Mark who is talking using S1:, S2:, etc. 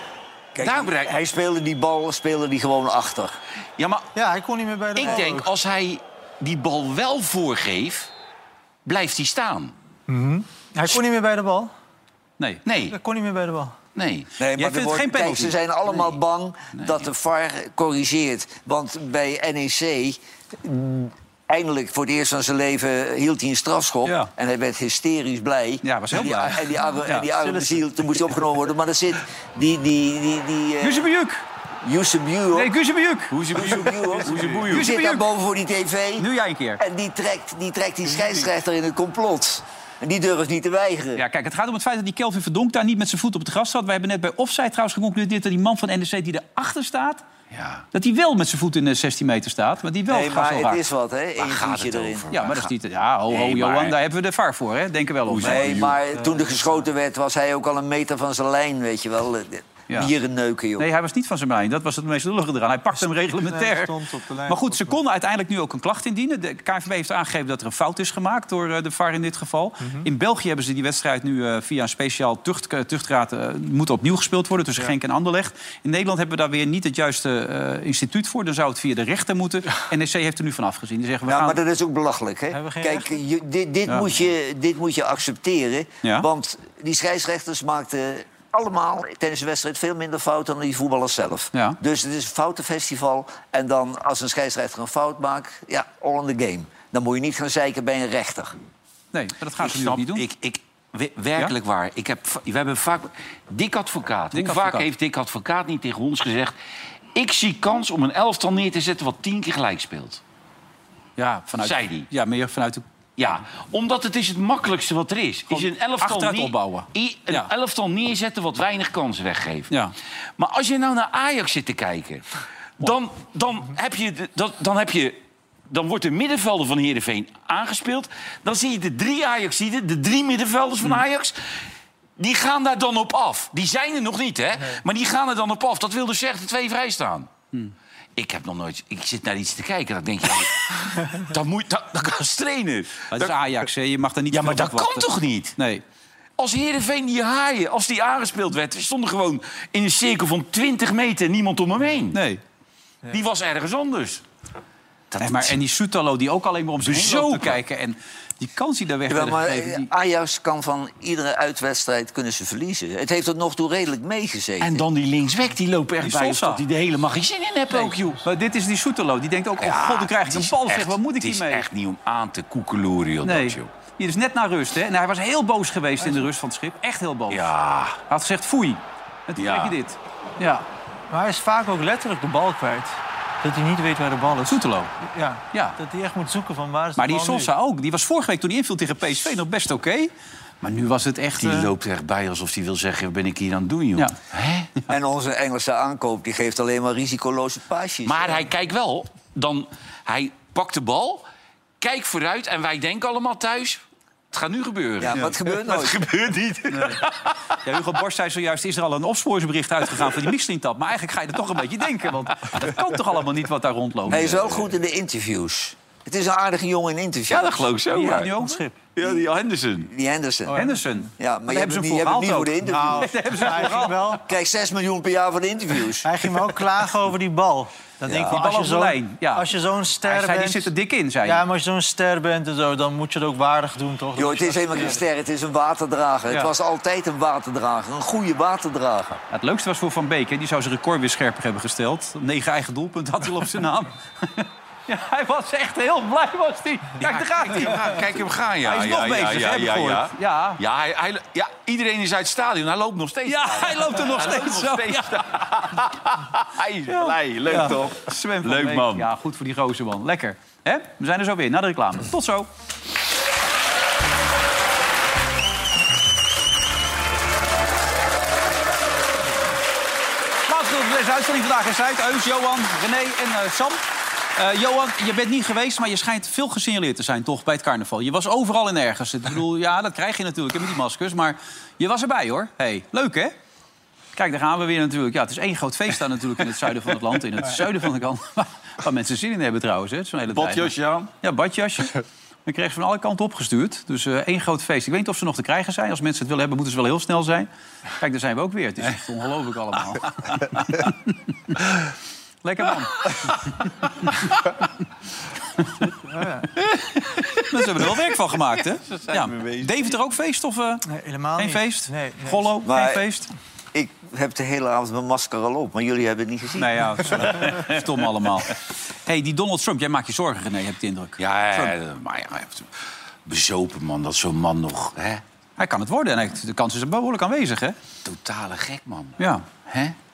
S1: Kijk,
S2: Daar bereik-
S1: hij speelde die bal speelde die gewoon achter.
S2: Ja, maar
S3: Ja, hij kon niet meer bij de
S2: ik
S4: Oh.
S3: bal
S2: denk
S3: ook.
S2: als hij die bal wel voorgeeft, blijft hij staan.
S3: Hij kon niet meer bij de bal.
S4: Nee.
S2: Nee,
S3: Hij kon niet meer bij de bal.
S2: nee.
S1: Nee,
S4: vindt
S1: er
S4: het
S1: wordt-
S4: geen
S1: kijk,
S4: penalty?
S1: ze zijn allemaal bang dat de VAR corrigeert. Want bij NEC, mm, eindelijk voor het eerst van zijn leven, hield hij een strafschop.
S4: Ja.
S1: En hij werd hysterisch blij.
S4: Ja, was heel
S1: en die,
S4: blij.
S1: En die arme,
S4: Ja.
S1: en die arme ziel, toen moest hij opgenomen worden. Maar er zit die... die, die, die eh,
S4: Guzebujuk.
S1: Yusuf Buell.
S4: Nee, Guzebujuk.
S1: Yusuf Buell. Die
S4: Yusuf
S1: zit
S4: Bujuk.
S1: daar boven voor die tv.
S4: Nu jij een keer.
S1: En die trekt die, trekt die scheidsrechter in het complot. En die durft niet te weigeren.
S4: Ja, kijk, het gaat om het feit dat die Kelvin Verdonk daar niet met zijn voet op het gras zat. We hebben net bij Offside trouwens geconcludeerd dat die man van NEC die erachter staat...
S2: Ja.
S4: dat hij wel met zijn voet in de 16 meter staat, maar die wel
S1: nee,
S4: het gras
S1: maar
S4: al
S1: het
S4: raakt.
S1: is wat, hè? Eén
S2: gaat
S1: voetje
S2: het
S1: erin.
S2: over?
S4: Ja, maar dat is niet... Ja, ho, ho,
S2: Nee, maar- Oh,
S4: Johan, daar hebben we de VAR voor, hè? Denk er wel op.
S1: Nee, maar toen er geschoten werd, was hij ook al een meter van zijn lijn, weet je wel.
S4: Ja.
S1: Bieren neuken, joh.
S4: Nee, hij was niet van zijn lijn. Dat was het meest lullige eraan. Hij pakte hem
S3: Nee, hij
S4: reglementair.
S3: Dus stond op de lijn.
S4: Maar goed, ze konden uiteindelijk nu ook een klacht indienen. De KNVB heeft aangegeven dat er een fout is gemaakt door eh, de VAR in dit geval.
S3: Mhm.
S4: In België hebben ze die wedstrijd nu eh, via een speciaal tucht, eh, tuchtraad... eh, moet opnieuw gespeeld worden tussen Genk en Anderlecht. In Nederland hebben we daar weer niet het juiste eh, instituut voor. Dan zou het via de rechter moeten. NEC heeft er nu van afgezien. Die zeggen, we
S1: Ja,
S4: gaan...
S1: Nou, maar dat is ook belachelijk, hè?
S3: Hebben we geen
S1: Kijk, je- dit, dit, moet je, dit moet je accepteren.
S4: Ja.
S1: Want die scheidsrechters maakten allemaal tijdens de wedstrijd veel minder fout dan die voetballers zelf. Dus het is een foutenfestival. En dan als een scheidsrechter een fout maakt, ja, all in the game. Dan moet je niet gaan zeiken bij een rechter.
S4: Nee, maar dat gaat
S2: Ik
S4: ze nu
S2: snap-
S4: ook niet doen.
S2: Ik, ik, we- werkelijk waar. Ik heb, va- we hebben vaak... Dick Advocaat.
S4: Dick
S2: Hoe
S4: Advocaat.
S2: vaak heeft Dick Advocaat niet tegen ons gezegd... ik zie kans om een elftal neer te zetten wat tien keer gelijk speelt.
S4: Ja, vanuit,
S2: Zei die.
S4: Ja, meer vanuit de...
S2: Ja, omdat het is het makkelijkste wat er is. Is
S4: Gewoon
S2: een elftal,
S4: achteruit
S2: neer-
S4: opbouwen.
S2: i- een
S4: Ja.
S2: elftal neerzetten wat weinig kansen weggeeft.
S4: Ja.
S2: Maar als je nou naar Ajax zit te kijken... dan, dan, heb, je de- dat, dan heb je... Dan wordt de middenvelder van Heerenveen aangespeeld. Dan zie je de drie ajax de drie middenvelders
S4: Hmm.
S2: van Ajax... Die gaan daar dan op af. Die zijn er nog niet, hè? Maar die gaan er dan op af. Dat wil dus zeggen de twee vrij staan.
S4: Hmm.
S2: Ik heb nog nooit... Ik zit naar iets te kijken. Dan denk je... dat moet... Dat, dat kan als trainer.
S4: Dat is Ajax, hè? je mag daar niet
S2: Ja,
S4: te
S2: maar
S4: veel
S2: dat
S4: op
S2: kan
S4: wachten.
S2: toch niet?
S4: Nee.
S2: Als Heerenveen die haaien, als die aangespeeld werd... we stonden gewoon in een cirkel van 20 meter en niemand om hem heen.
S4: Nee.
S2: Die was ergens anders. Dat
S4: Nee, maar, en die Soetalo die ook alleen maar om zijn heen loopt te
S2: Bezopen.
S4: kijken. En die kans die daar weg
S1: Ja,
S4: werd
S1: maar
S2: eh,
S1: eh,
S4: gegeven... die-
S1: Ajax kan van iedere uitwedstrijd kunnen ze verliezen. Het heeft tot nog toe redelijk meegezeten.
S2: En dan die linksweg, die loopt echt
S4: Die Sosa.
S2: bij ons... dat die de helemaal geen zin in hebben ook, joh.
S4: Maar dit is die Soetelo. Die denkt ook, oh god, dan krijg ik
S2: het
S4: een
S2: is
S4: bal. Zeg,
S2: echt-
S4: wat moet ik
S2: Het is
S4: hiermee?
S2: echt niet om aan te koekeloeren, joh,
S4: Nee.
S2: dat, joh.
S4: Hier is net na rust, hè. En hij was heel boos geweest in de rust van het schip. Echt heel boos.
S2: Ja,
S4: Hij had gezegd, foei. En toen
S2: Ja.
S4: krijg je dit. Ja,
S3: Maar hij is vaak ook letterlijk de bal kwijt. Dat hij niet weet waar de bal is.
S4: Soetelo.
S3: Ja,
S4: Ja.
S3: Dat hij echt moet zoeken van waar is
S4: Maar
S3: de
S4: die
S3: bal nu?
S4: Sosa ook. Die was vorige week toen hij inviel tegen PSV nog best oké. Maar nu was het echt...
S2: die
S4: eh,
S2: loopt er echt bij alsof hij wil zeggen... wat ben ik hier aan het doen, joh.
S4: Ja.
S2: Hè?
S1: En onze Engelse aankoop die geeft alleen maar risicoloze paasjes.
S2: Maar hij kijkt wel. Dan, hij pakt de bal, kijkt vooruit en wij denken allemaal thuis... het gaat nu gebeuren.
S1: ja, wat gebeurt
S2: Maar het
S1: nooit?
S2: gebeurt niet.
S4: Ja, Hugo Borst zei zojuist, is er al een opsporingsbericht uitgegaan van die Michelin-tap? Maar eigenlijk ga je er toch een beetje denken, want dat kan toch allemaal niet wat daar rondloopt?
S1: Hij is wel goed in de interviews. Het is een aardige jongen in interviews.
S2: Ja, dat geloof ik zo.
S4: Die
S2: Ja,
S4: gaat nu ook schip.
S2: ja, die Henderson.
S1: Die Henderson.
S4: Henderson.
S1: Ja, maar
S4: Oh, Daar
S1: je hebt
S4: hebben
S1: hem niet,
S4: ze
S1: je hebt hem
S4: hem
S1: niet
S4: voor
S1: voor de
S4: gehaald ook. hebben
S3: Nou,
S1: interviews.
S4: ze
S3: hij, ging
S4: vooral.
S3: wel,
S1: Krijg 6 miljoen per jaar voor de interviews.
S3: hij ging wel klagen over die bal. Dan denk ik,
S4: Die
S3: van,
S4: bal
S3: als, je
S4: op de
S3: zo'n-
S4: lijn, ja.
S3: als je zo'n ster
S4: Hij zei,
S3: bent...
S4: die zit er dik in, zei
S3: Ja,
S4: hij.
S3: maar als je zo'n ster bent en zo, dan moet je het ook waardig doen, toch?
S1: Joh, het is helemaal geen ster, het is een waterdrager. Het
S4: Ja.
S1: was altijd een waterdrager, een goede waterdrager.
S4: Het leukste was voor Van Beek, hè. die zou zijn record weer scherper hebben gesteld. Negen eigen doelpunten had hij al op zijn naam. Ja, hij was echt heel blij, was hij. Kijk, daar gaat hij.
S2: Kijk hem gaan, ja.
S4: Hij is
S2: ja,
S4: nog
S2: ja,
S4: bezig,
S2: ja,
S4: heb ik
S2: ja,
S4: gehoord.
S2: ja.
S4: Ja.
S2: Ja, hij, hij- ja, iedereen is uit het stadion. Hij loopt nog steeds.
S4: Ja, hij loopt er nog steeds zo. Ja.
S2: Hij is blij. Leuk
S4: Ja.
S2: toch?
S4: Sven van
S2: Leuk
S4: Beek.
S2: man.
S4: Ja, goed voor die roze man. Lekker. Hè? We zijn er zo weer na de reclame. Tot zo. Laatste deel van deze uitzending vandaag is uit. Eus, Johan, René en eh, Sam. Eh, Johan, je bent niet geweest, maar je schijnt veel gesignaleerd te zijn toch bij het carnaval. Je was overal en ergens. Ik bedoel, ja, dat krijg je natuurlijk hè, met die maskers. Maar je was erbij hoor. Hey, leuk hè? Kijk, daar gaan we weer natuurlijk. Ja, het is één groot feest daar natuurlijk in het zuiden van het land. In het zuiden van het land. Waar, waar mensen zin in hebben trouwens. Hè. Het is zo'n hele tijd.
S2: Badjasje aan.
S4: Ja, badjasje. Ik kreeg ze van alle kanten opgestuurd. Dus eh, één groot feest. Ik weet niet of ze nog te krijgen zijn. Als mensen het willen hebben, moeten ze wel heel snel zijn. Kijk, daar zijn we ook weer. Het is echt ongelooflijk allemaal. Lekker man. Mensen hebben er wel werk van gemaakt, hè? Ja. Deventer ook feest of eh,
S3: Nee, helemaal
S4: geen
S3: niet.
S4: feest?
S3: Nee, nee.
S4: Gollo,
S1: Maar-
S4: geen feest?
S1: Ik heb de hele avond mijn masker al op, maar jullie hebben het niet gezien.
S4: Nee, ja, sorry. stom allemaal. hey, die Donald Trump, jij maakt je zorgen, René, heb ik de indruk.
S2: Ja, ja, ja, maar ja, hij heeft- bezopen man. Dat zo'n man nog, hè?
S4: Hij kan het worden en hij- de kans is behoorlijk aanwezig, hè?
S2: Totale gek man.
S4: Ja.
S2: Hè?